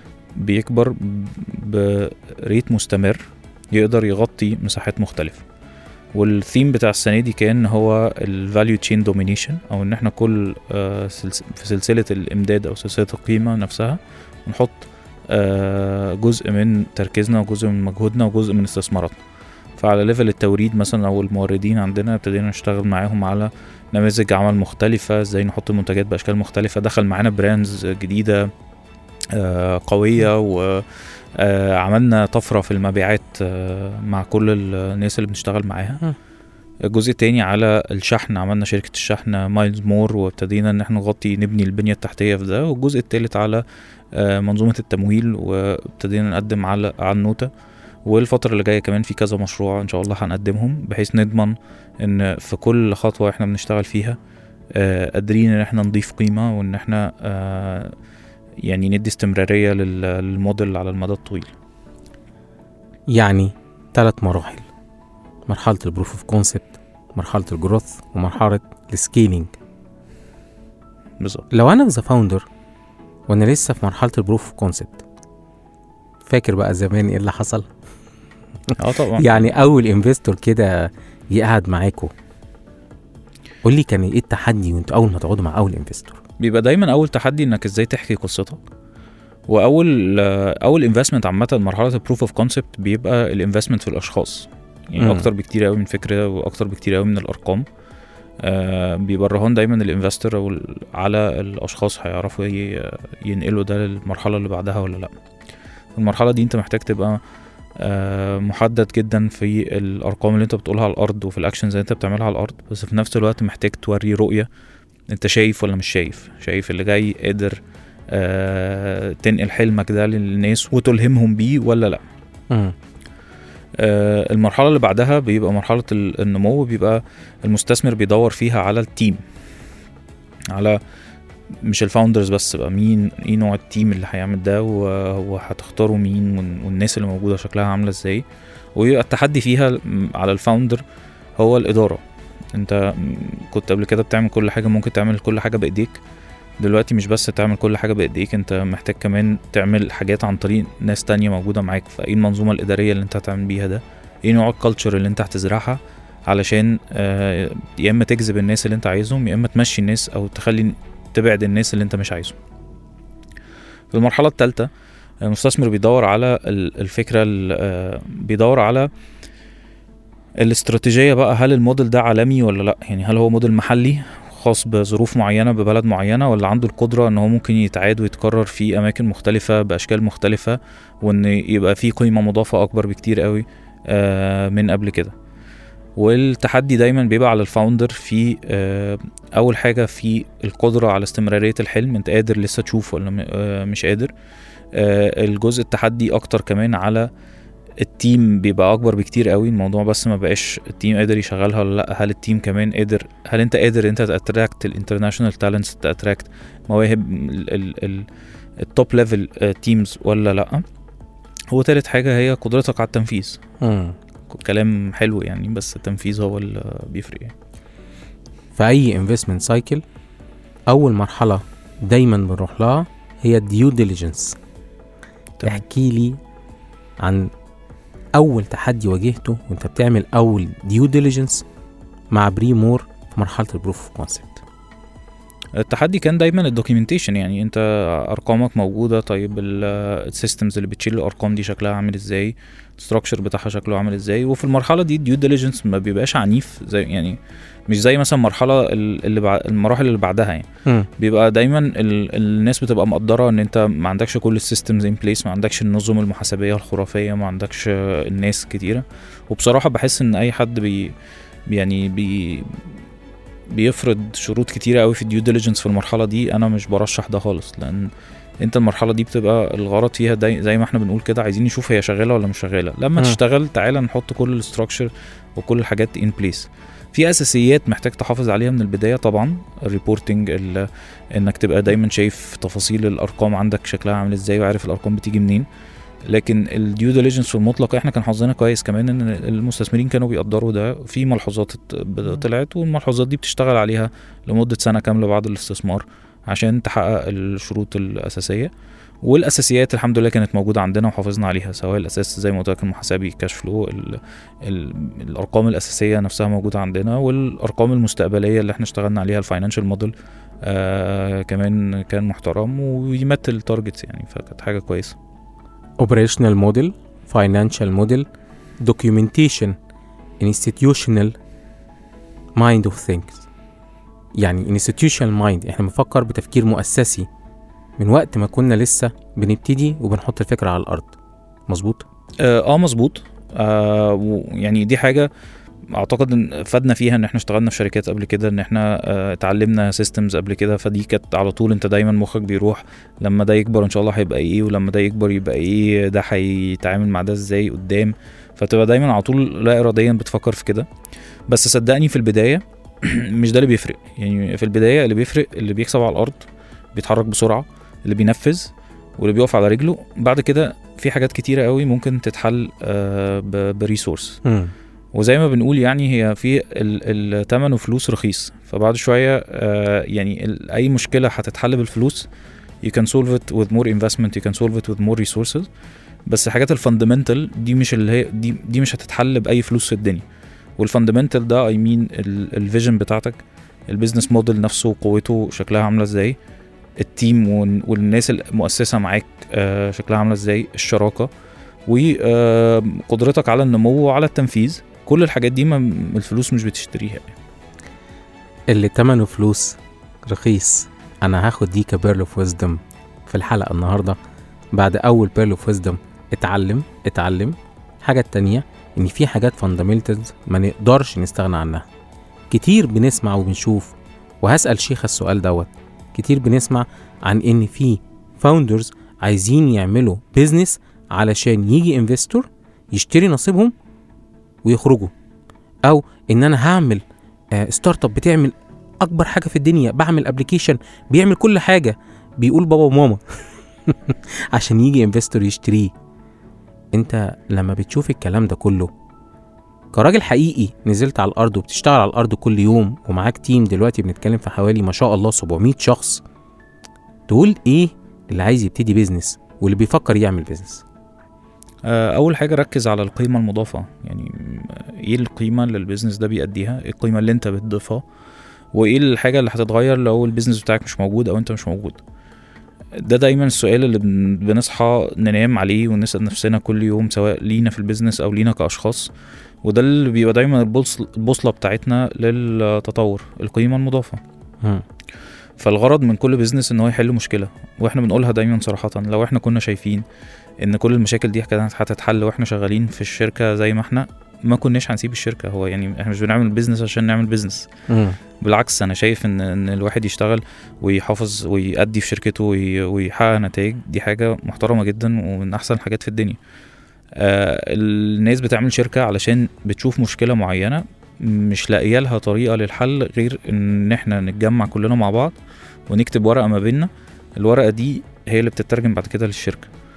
بيكبر بريت مستمر يقدر يغطي مساحات مختلفة. والثيم بتاع السنة دي كان هو الفاليو تشين دومينيشن أو إن إحنا كل آه، في سلسلة الإمداد أو سلسلة القيمة نفسها نحط آه، جزء من تركيزنا وجزء من مجهودنا وجزء من استثماراتنا. فعلى ليفل التوريد مثلا أو الموردين عندنا ابتدينا نشتغل معاهم على نماذج عمل مختلفة إزاي نحط المنتجات بأشكال مختلفة. دخل معانا براندز جديدة. آه، قوية وعملنا طفرة في المبيعات آه، مع كل الناس اللي بنشتغل معاها. الجزء التاني على الشحن عملنا شركة الشحن مايلز مور وابتدينا إن إحنا نغطي نبني البنية التحتية في ده. والجزء التالت على آه، منظومة التمويل وابتدينا نقدم على على النوتة. والفترة اللي جاية كمان في كذا مشروع إن شاء الله هنقدمهم بحيث نضمن إن في كل خطوة إحنا بنشتغل فيها آه، قادرين إن إحنا نضيف قيمة وإن إحنا آه، يعني ندي استمرارية لل- للموديل على المدى الطويل. يعني ثلاث مراحل. مرحلة البروف اوف كونسبت مرحلة الجروث ومرحلة السكيلينج بالظبط. لو أنا ذا فاوندر وأنا لسه في مرحلة البروف اوف كونسبت فاكر بقى زمان إيه اللي حصل؟ آه طبعا. يعني أول انفستور كده يقعد معاكوا قول لي كان إيه التحدي وأنتوا أول ما تقعدوا مع أول انفستور بيبقى دايما أول تحدي إنك إزاي تحكي قصتك. وأول أول انفستمنت عامة مرحلة البروف اوف كونسبت بيبقى الانفستمنت في الأشخاص. يعني مم. أكتر بكتير قوي من فكرة وأكتر بكتير قوي من الأرقام. آه بيبقى الرهان دايما الانفستور أو ال- على الأشخاص هيعرفوا ينقلوا ده للمرحلة اللي بعدها ولا لأ. المرحلة دي أنت محتاج تبقى آه، محدد جدا في الأرقام اللي أنت بتقولها على الأرض وفي الاكشنز اللي أنت بتعملها على الأرض. بس في نفس الوقت محتاج توري رؤية انت شايف ولا مش شايف؟ شايف اللي جاي قادر آه تنقل حلمك ده للناس وتلهمهم بيه ولا لأ. آه المرحلة اللي بعدها بيبقى مرحلة ال- النمو بيبقى المستثمر بيدور فيها على التيم على مش الفاوندرز بس بقى مين إيه نوع التيم اللي هيعمل ده وهتختاروا مين وال- والناس اللي موجودة شكلها عاملة إزاي؟ ويبقى التحدي فيها على الفاوندر هو الإدارة. انت كنت قبل كده بتعمل كل حاجة ممكن تعمل كل حاجة بإيديك. دلوقتي مش بس تعمل كل حاجة بإيديك انت محتاج كمان تعمل حاجات عن طريق ناس تانية موجودة معاك. فإيه المنظومة الإدارية اللي انت هتعمل بيها ده؟ إيه نوع الكالتشر اللي انت هتزرعها علشان آه، يا إما تجذب الناس اللي انت عايزهم يا إما تمشي الناس أو تخلي تبعد الناس اللي انت مش عايزهم. في المرحلة الثالثه المستثمر بيدور على ال- الفكرة ال- آه، بيدور على الاستراتيجية بقى هل الموديل ده عالمي ولا لأ؟ يعني هل هو موديل محلي خاص بظروف معينة ببلد معينة ولا عنده القدرة إن هو ممكن يتعاد ويتكرر في أماكن مختلفة بأشكال مختلفة وإن يبقى فيه قيمة مضافة أكبر بكتير قوي آه، من قبل كده؟ والتحدي دايما بيبقى على الفاوندر في آه، أول حاجة في القدرة على استمرارية الحلم أنت قادر لسه تشوف ولا آه، مش قادر. الجزء التحدي أكتر كمان على التيم بيبقى أكبر بكتير قوي الموضوع بس ما بقاش التيم قادر يشغلها ولا لأ. هل التيم كمان قادر هل أنت قادر أنت تأتراكت الانترناشونال تالنتس تأتراكت مواهب ال- ال- ال- التوب ليفل تيمز ولا لأ؟ وتالت حاجة هي قدرتك على التنفيذ. كلام حلو يعني بس التنفيذ هو اللي بيفرق يعني. في أي انفستمنت سايكل أول مرحلة دايما بنروح لها هي الديو ديليجنس. احكي لي عن أول تحدي واجهته وأنت بتعمل أول ديو ديليجنس مع بريمور في مرحلة البروف اوف كونسبت التحدي كان دايما الدوكيومنتيشن يعني أنت أرقامك موجودة طيب السيستمز اللي بتشيل الأرقام دي شكلها عامل إزاي؟ الستراكشر بتاعها شكله عامل إزاي؟ وفي المرحلة دي الديو ديليجنس ما بيبقاش عنيف زي يعني مش زي مثلا المرحله ال- اللي بعد المراحل اللي بعدها يعني. بيبقى دايما ال... الناس بتبقى مقدرة إن أنت ما عندكش كل السيستمز ان بليس ما عندكش النظم المحاسبية الخرافية ما عندكش الناس كتيرة. وبصراحة بحس إن أي حد بي يعني بي بيفرض شروط كتيرة قوي في الديو ديليجنس في المرحلة دي أنا مش برشح ده خالص لأن أنت المرحلة دي بتبقى الغرض فيها داي زي ما إحنا بنقول كده عايزين نشوف هي شغالة ولا مش شغالة. لما مم. تشتغل تعالى نحط كل الاستراكشر وكل الحاجات ان بليس في أساسيات محتاج تحافظ عليها من البداية طبعا الريبورتنج ال- إنك تبقى دايما شايف تفاصيل الأرقام عندك شكلها عامل إزاي وعارف الأرقام بتيجي منين. لكن الديو ديليجنس في المطلق إحنا كان حظنا كويس كمان إن المستثمرين كانوا بيقدروا ده. في ملحوظات ات- طلعت والملحوظات دي بتشتغل عليها لمدة سنة كاملة بعد الاستثمار عشان تحقق الشروط الأساسية. والأساسيات الحمد لله كانت موجودة عندنا وحافظنا عليها سواء الأساس زي ما قلت لك المحاسبي كاش فلو ال ال الأرقام الأساسية نفسها موجودة عندنا والأرقام المستقبلية اللي إحنا اشتغلنا عليها الفاينانشال موديل آه كمان كان محترم ويمثل التارجتس يعني فكانت حاجة كويسة. Operational model financial model documentation institutional mind of things. يعني institutional mind. إحنا بنفكر بتفكير مؤسسي. من وقت ما كنا لسه بنبتدي وبنحط الفكرة على الأرض. مظبوط؟ آه آه، مظبوط. آه يعني دي حاجة أعتقد إن فادنا فيها إن إحنا اشتغلنا في شركات قبل كده إن إحنا آه، اتعلمنا سيستمز قبل كده. فدي كانت على طول أنت دايما مخك بيروح لما ده يكبر إن شاء الله هيبقى إيه ولما ده يكبر يبقى إيه ده هيتعامل مع ده إزاي قدام. فتبقى دايما على طول لا اراديا بتفكر في كده. بس صدقني في البداية مش ده اللي بيفرق. يعني في البداية اللي بيفرق اللي بيكسب على الأرض بيتحرك بسرعة اللي بينفذ واللي بيقف على رجله. بعد كده في حاجات كتيرة قوي ممكن تتحل آه، بريسورس. وزي ما بنقول يعني هي في الثمن وفلوس رخيص. فبعد شوية آه، يعني أي مشكلة هتتحل بالفلوس you can solve it with more investment you can solve it with more resources. بس الحاجات الفاندمنتال دي مش اللي هي دي دي مش هتتحل بأي فلوس في الدنيا. والفاندمنتال ده اي مين الفيجن بتاعتك البيزنس موديل نفسه قوته شكلها عاملة إزاي التيم وال- والناس المؤسسة معاك آه، شكلها عاملة إزاي الشراكة وقدرتك على النمو وعلى التنفيذ. كل الحاجات دي ما الفلوس مش بتشتريها. اللي تمنه فلوس رخيص أنا هاخد دي كبيرل أوف ويزدم في الحلقة النهارده. بعد أول بيرل أوف ويزدم اتعلم اتعلم. الحاجة التانية إن في حاجات فاندامنتالز ما نقدرش نستغنى عنها. كتير بنسمع وبنشوف. وهسأل شيخ السؤال دوت. كتير بنسمع عن إن في فاوندرز عايزين يعملوا بيزنس علشان يجي انفستور يشتري نصيبهم ويخرجوا. أو إن أنا هعمل آه، ستارت اب بتعمل أكبر حاجة في الدنيا بعمل ابلكيشن بيعمل كل حاجة بيقول بابا وماما عشان يجي انفستور يشتريه. أنت لما بتشوف الكلام ده كله كراجل حقيقي نزلت على الأرض وبتشتغل على الأرض كل يوم ومعاك تيم دلوقتي بنتكلم في حوالي ما شاء الله 700 شخص تقول إيه اللي عايز يبتدي بيزنس واللي بيفكر يعمل بيزنس آه، أول حاجة ركز على القيمة المضافة. يعني إيه القيمة اللي البيزنس ده بيأديها إيه القيمة اللي انت بتضيفها وايه الحاجة اللي هتتغير لو البيزنس بتاعك مش موجود أو انت مش موجود. ده دايما السؤال اللي بن- بنصحى ننام عليه ونسأل نفسنا كل يوم سواء لينا في البيزنس أو لينا كأشخاص. وده اللي بيبقى دايما البوصل- البوصلة بتاعتنا للتطور القيمة المضافة. فالغرض من كل بيزنس إن هو يحل مشكلة وإحنا بنقولها دايما صراحة لو إحنا كنا شايفين إن كل المشاكل دي كانت هتتحل وإحنا شغالين في الشركة زي ما إحنا ما كناش هنسيب الشركة. هو يعني إحنا مش بنعمل بيزنس عشان نعمل بيزنس. بالعكس أنا شايف ان إن الواحد يشتغل ويحافظ ويأدي في شركته وي- ويحقق نتائج. دي حاجة محترمة جدا ومن أحسن الحاجات في الدنيا. آه الناس بتعمل شركة علشان بتشوف مشكلة معينة مش لاقية لها طريقة للحل غير إن إحنا نتجمع كلنا مع بعض ونكتب ورقة ما بيننا. الورقة دي هي اللي بتترجم بعد كده للشركة.